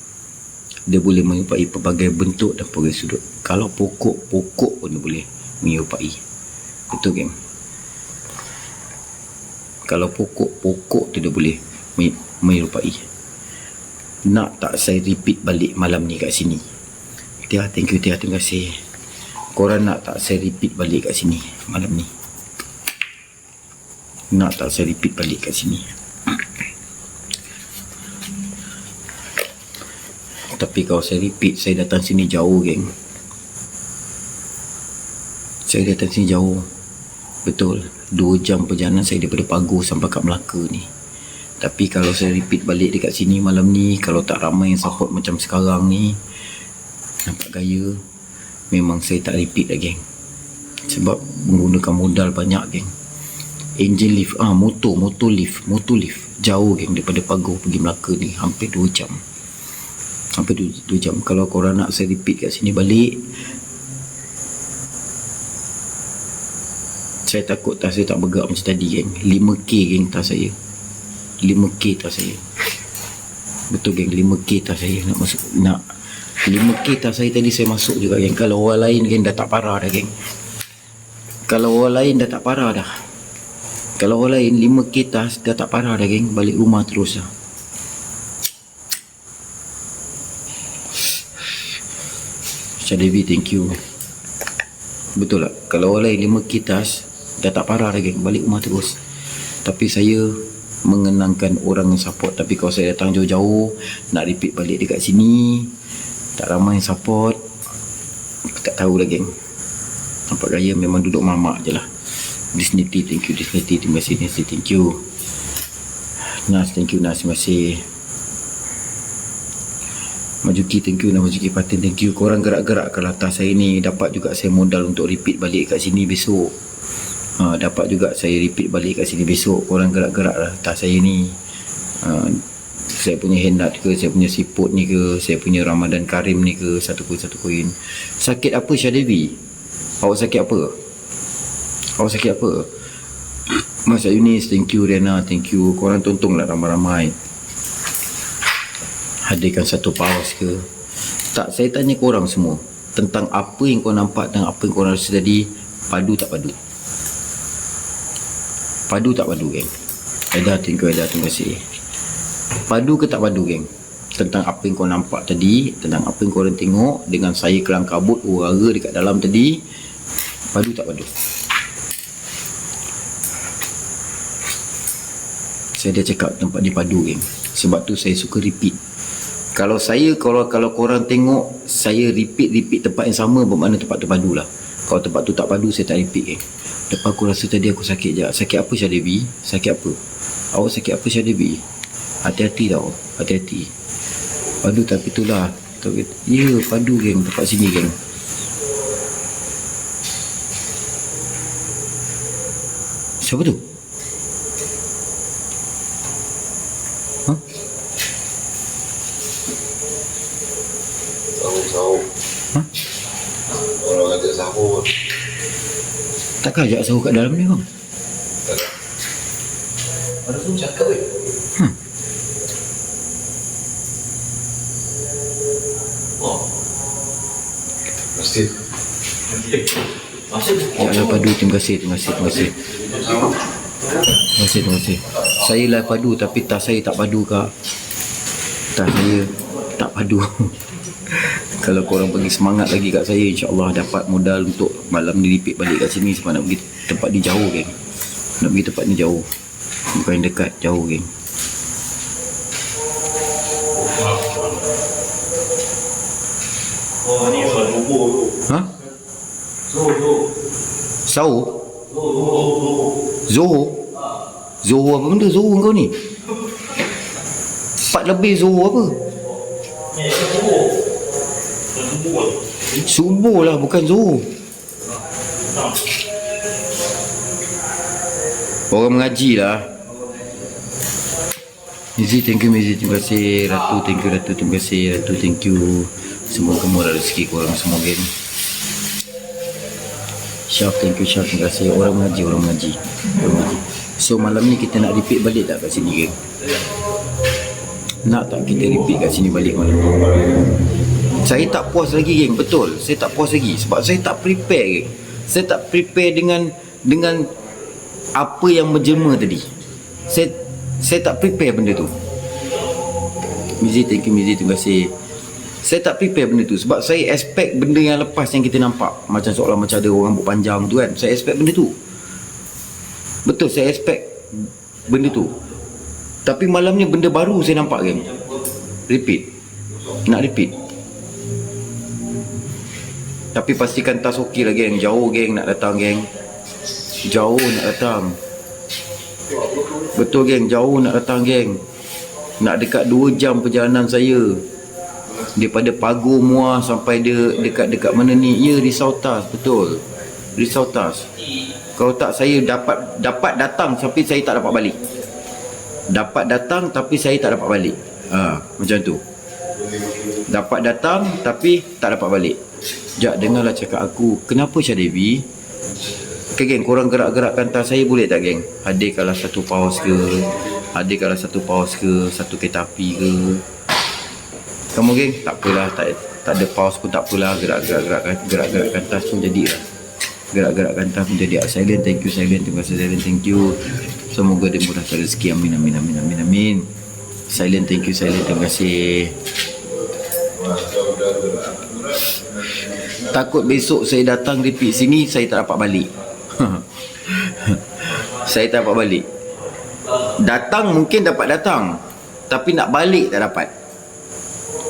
Dia boleh menyerupai pelbagai bentuk dan pelbagai sudut. Kalau pokok-pokok pun dia boleh menyerupai. Betul geng. Kalau pokok-pokok tu dia boleh menyerupai. Nak tak saya repeat balik malam ni kat sini? Tia, thank you Tia, terima kasih. Korang nak tak saya repeat balik kat sini malam ni? Nak tak saya repeat balik kat sini? Tapi kalau saya repeat, saya datang sini jauh geng. Saya datang sini jauh. Betul. Dua jam perjalanan saya daripada Pagu sampai kat Melaka ni. Tapi kalau saya repeat balik dekat sini malam ni, kalau tak ramai yang support macam sekarang ni, nampak gaya memang saya tak repeat lah geng. Sebab menggunakan modal banyak geng. Angel lift ah motor motor lift motor lift. Jauh geng daripada Pagoh pergi Melaka ni. Hampir 2 jam. Hampir 2, 2 jam. Kalau korang nak saya repeat kat sini balik saya takut tas saya tak bergerak macam tadi geng. 5k geng tas saya 5k tas saya. Betul geng? 5k tas saya nak masuk nak. 5k tas saya tadi saya masuk juga geng. Kalau orang lain geng dah tak parah dah geng. Kalau orang lain dah tak parah dah. Kalau orang lain 5k tas dah tak parah dah geng. Balik rumah terus lah Syah Devi thank you. Betul tak? Kalau orang lain 5k tas dah tak parah dah geng. Balik rumah terus. Tapi saya mengenangkan orang yang support tapi kalau saya datang jauh-jauh nak repeat balik dekat sini tak ramai yang support aku tak tahu lah geng nampak gaya memang duduk mamak je lah Disney thank you Disney terima kasih Disney thank you Nas, thank you Nas. Terima kasih. Majuki, thank you. Nama Majuki Patin, thank you. Korang gerak-gerak ke latar saya ni. Dapat juga saya modal untuk repeat balik kat sini besok. Ha, dapat juga saya repeat balik kat sini besok. Korang gerak-gerak lah atas saya ni. Ha, saya punya hendak ke, saya punya siput ni ke, saya punya Ramadan Karim ni ke, satu koin, satu koin. Sakit apa Syah Devi? Awak sakit apa? Awak sakit apa? Mas Yunis, thank you Riana, thank you. Korang tontonlah ramai-ramai. Hadirkan satu paus ke. Tak, saya tanya korang semua. Tentang apa yang kau nampak dan apa yang korang rasa tadi. Padu tak padu? Padu tak padu, geng? Eda, thank you Eda, terima. Padu ke tak padu, geng? Tentang apa yang kau nampak tadi, tentang apa yang korang tengok, dengan saya kelang kabut, urara dekat dalam tadi. Padu tak padu? Saya dah cakap tempat ni padu geng. Sebab tu saya suka repeat. Kalau saya kalau kalau korang tengok saya repeat repeat tempat yang sama bermakna tempat tu padu lah. Kalau tempat tu tak padu saya tak repeat geng. Lepas aku rasa tadi aku sakit je. Sakit apa Syah Devi? Sakit apa? Awak sakit apa Syah Devi? Hati-hati tau. Hati-hati. Padu tapi itulah. Tapi, ya padu geng tempat sini geng. Siapa tu? Ha? Sahur-sahur. Ha? Orang ajak sahur. Takkan ajak sahur kat dalam ni bang? Tak ada. Tu cakap weh. Oh, Masjid. masih Ya Allah padu terima kasih terima kasih terima kasih. Terima kasih terima kasih. Saya lah padu tapi tas saya tak padu kak. Tas saya tak padu. Kalau korang bagi semangat lagi kat saya InsyaAllah dapat modal untuk malam ni repeat balik kat sini Sebab nak pergi tempat ni jauh geng Nak pergi tempat ni jauh Bukan yang dekat jauh Oh, ni bubur tu. Ha? Zuh, zuh. Sahur? Zuh, zuh, zuh. Zohor? Zohor apa benda Zohor kau ni? Empat lebih Zohor apa? Ni. Bukan bubur. Subuh lah bukan Zohor Orang mengaji lah. Mizi thank you Mizi. Terima kasih. Ratu thank you Ratu. Terima kasih Ratu. Thank you. Semoga murah rezeki korang semua geng. Syaf thank you Syaf. Terima kasih. Orang mengaji orang mengaji. Orang mengaji. So malam ni kita nak repeat balik tak kat sini geng? Nak tak kita repeat kat sini balik malam ni saya tak puas lagi geng. Betul. Saya tak puas lagi. Sebab saya tak prepare geng. Saya tak prepare dengan dengan apa yang menjelma tadi. Saya saya tak prepare benda tu. Mizi thank you Mizi. Terima kasih. Saya tak prepare benda tu. Sebab saya expect benda yang lepas yang kita nampak. Macam seolah macam ada orang rambut panjang tu kan. Saya expect benda tu. Betul saya expect benda tu. Tapi malam ni benda baru saya nampak geng. Repeat. Nak repeat tapi pastikan tas okey lah geng. Jauh geng nak datang geng. Jauh nak datang. Betul geng. Jauh nak datang geng. Nak dekat 2 jam perjalanan saya. Daripada Pagu Muar Sampai dia dekat-dekat mana ni. Ya Risau Tas Betul. Risau Tas. Kalau tak saya dapat Dapat datang Tapi saya tak dapat balik. Dapat datang Tapi saya tak dapat balik. Ha, Macam tu. Dapat datang Tapi tak dapat balik Sekejap dengarlah cakap aku. Kenapa Syah Devi? Okay geng korang gerak-gerakkan tas saya boleh tak geng? Hadirkanlah satu paus ke? Hadirkanlah satu paus ke? Satu kereta api ke? Kamu geng. Tak apalah Tak, tak ada paus pun tak apalah. Gerak-gerak-gerakkan Gerak-gerakkan tas pun jadi lah. Gerak-gerakkan tas pun jadi. Silent thank you Silent. Terima kasih Silent thank you. Semoga dia mudah rezeki. Amin amin amin amin amin. Silent thank you Silent. Terima kasih Takut besok saya datang repeat sini Saya tak dapat balik. Saya tak dapat balik. Datang mungkin dapat datang Tapi nak balik tak dapat.